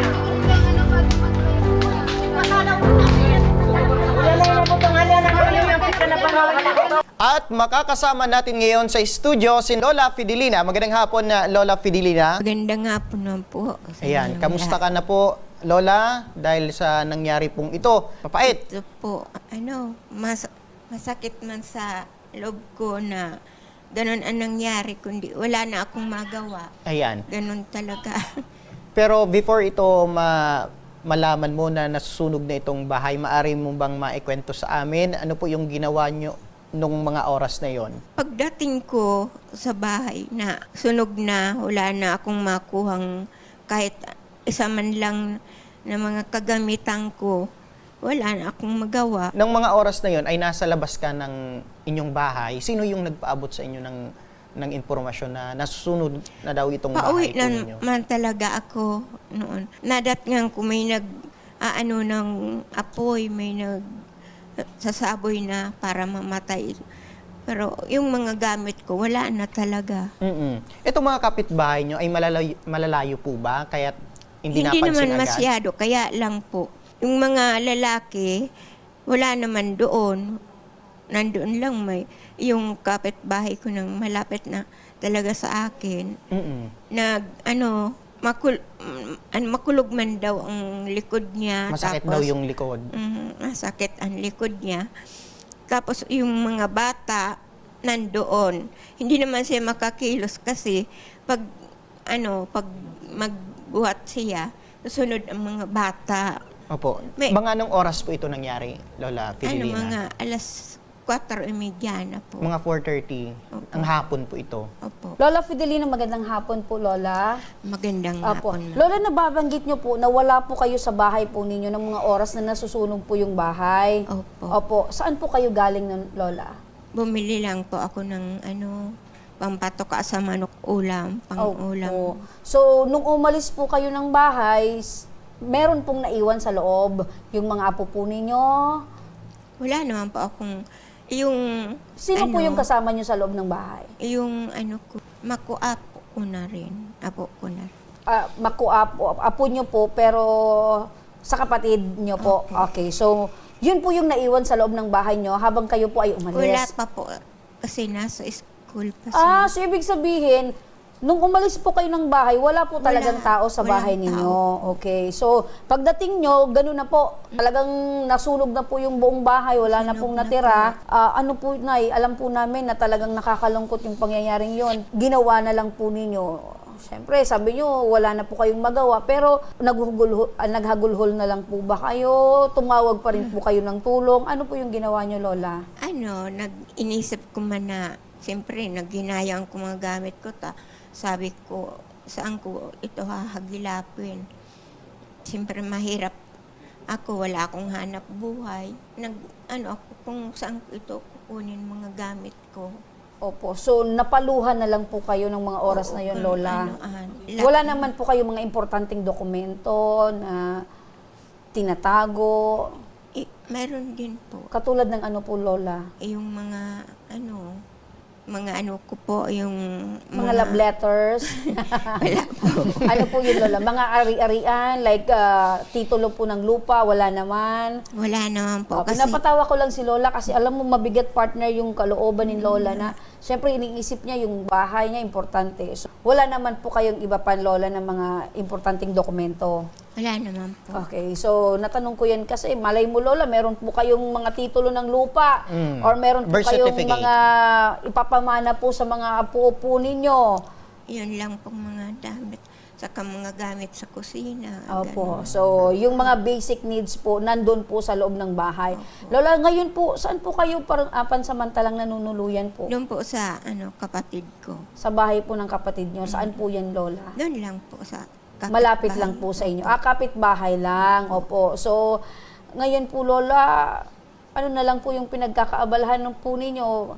At makakasama natin ngayon sa studio si Lola Fidelina. Magandang hapon na Lola Fidelina. Magandang hapon naman po. sa Ayan, inyong kamusta lahat. ka na po Lola dahil sa nangyari pong ito? Papait. Ito po, ano, mas, masakit man sa loob ko na ganun ang nangyari, kundi wala na akong magawa. Ayan. Ganun talaga. Pero before ito ma malaman mo na nasusunog na itong bahay, maari mo bang maikwento sa amin ano po yung ginawa nyo nung mga oras na yon? Pagdating ko sa bahay na sunog na, wala na akong makuhang kahit isa man lang na mga kagamitan ko, wala na akong magawa. Nung mga oras na yon ay nasa labas ka ng inyong bahay. Sino yung nagpaabot sa inyo ng ng impormasyon na nasusunod na daw itong bahay Pauwi po ninyo? naman talaga ako noon. Nadatngan ko may nag aano ng apoy, may nag sasaboy na para mamatay. Pero yung mga gamit ko, wala na talaga. Mm-mm. Mga kapitbahay nyo ay malalayo, malalayo po ba? Kaya hindi, Hindi napansin naman agad? masyado, kaya lang po. Yung mga lalaki, wala naman doon. Nandoon lang may yung kapitbahay ko nang malapit na talaga sa akin. Mm-mm. nag ano makul an makulog man daw ang likod niya Masakit tapos daw yung likod. mm, masakit ang likod niya tapos yung mga bata nandoon hindi naman siya makakilos kasi pag ano pag magbuhat siya susunod ang mga bata Opo. May- mga anong oras po ito nangyari, Lola ano Fidelina? mga alas 4 na po Mga 4.30. Opo. Ang hapon po ito. opo Lola Fidelina, magandang hapon po, Lola. magandang Apo. hapon. Lola, nababanggit niyo po na wala po kayo sa bahay po ninyo ng mga oras na nasusunog po yung bahay. Opo. Opo. Saan po kayo galing nun, Lola? bumili lang po ako ng ano, pampatoka sa manok ulam, pang ulam. Opo. So, nung umalis po kayo ng bahay, meron pong naiwan sa loob yung mga apo po ninyo. Wala naman po akong, yung, Sino po ano, yung kasama niyo sa loob ng bahay? yung ano ko, makuap ko na rin, apo ko na rin. Ah, makuapo, apo niyo po, pero sa kapatid niyo po. Okay, so, yun po yung naiwan sa loob ng bahay niyo habang kayo po ay umalis. Wala pa po, kasi nasa school pa siya. Ah, so ibig sabihin, nung umalis po kayo ng bahay, wala po Wala. talagang tao sa Walang bahay ninyo. Okay. So, pagdating nyo, ganun na po. Talagang nasunog na po yung buong bahay, wala na Sunog pong na natira. Ah, ano po, Nay, alam po namin na talagang nakakalungkot yung pangyayaring yon. Ginawa na lang po ninyo. Siyempre, sabi nyo, wala na po kayong magawa. Pero, naghugul, ah, naghagulhol na lang po ba kayo? Tumawag pa rin po kayo ng tulong? Ano po yung ginawa nyo, Lola? ano, nag-inisip ko man na, siyempre, naghinayang ko mga gamit ko, ta, sabi ko, saan ko ito hahagilapin? Siyempre, mahirap ako, wala akong hanap buhay. Nag, ano ako, kung saan ko ito kukunin mga gamit ko. Opo. So, napaluhan na lang po kayo ng mga oras Oo, na yon Lola. ano, ah, Wala naman po kayo mga importanteng dokumento na tinatago. Eh, meron din po. Katulad ng ano po, Lola? Yung mga, ano, mga ano ko po, yung Mga love letters. Wala po. ano po yun, Lola? Mga ari-arian, like ah, titulo po ng lupa, wala naman. Wala naman po. Oh, kasi, pinapatawa ko lang si Lola kasi alam mo mabigat partner yung kalooban ni Lola na syempre iniisip niya yung bahay niya importante. So, wala naman po kayong iba pa Lola ng mga importanteng dokumento. Wala naman po. Okay, so natanong ko yan kasi malay mo Lola, meron po kayong mga titulo ng lupa Mm. or meron po Birth kayong certificate. mga ipapamana po sa mga apo-apo ninyo. Yun lang pong mga damit. Saka mga gamit sa kusina. Opo. ganun. So, yung mga basic needs po nandun po sa loob ng bahay. Lola, ngayon po, saan po kayo parang uh, pansamantalang nanunuluyan po? Doon po sa ano kapatid ko. Sa bahay po ng kapatid nyo. Saan po yan, Lola? Doon lang po sa kapitbahay Malapit lang po sa inyo. Ah, kapit-bahay lang. Opo. So, ngayon po, Lola, ano na lang po yung pinagkakaabalahan ng po ninyo?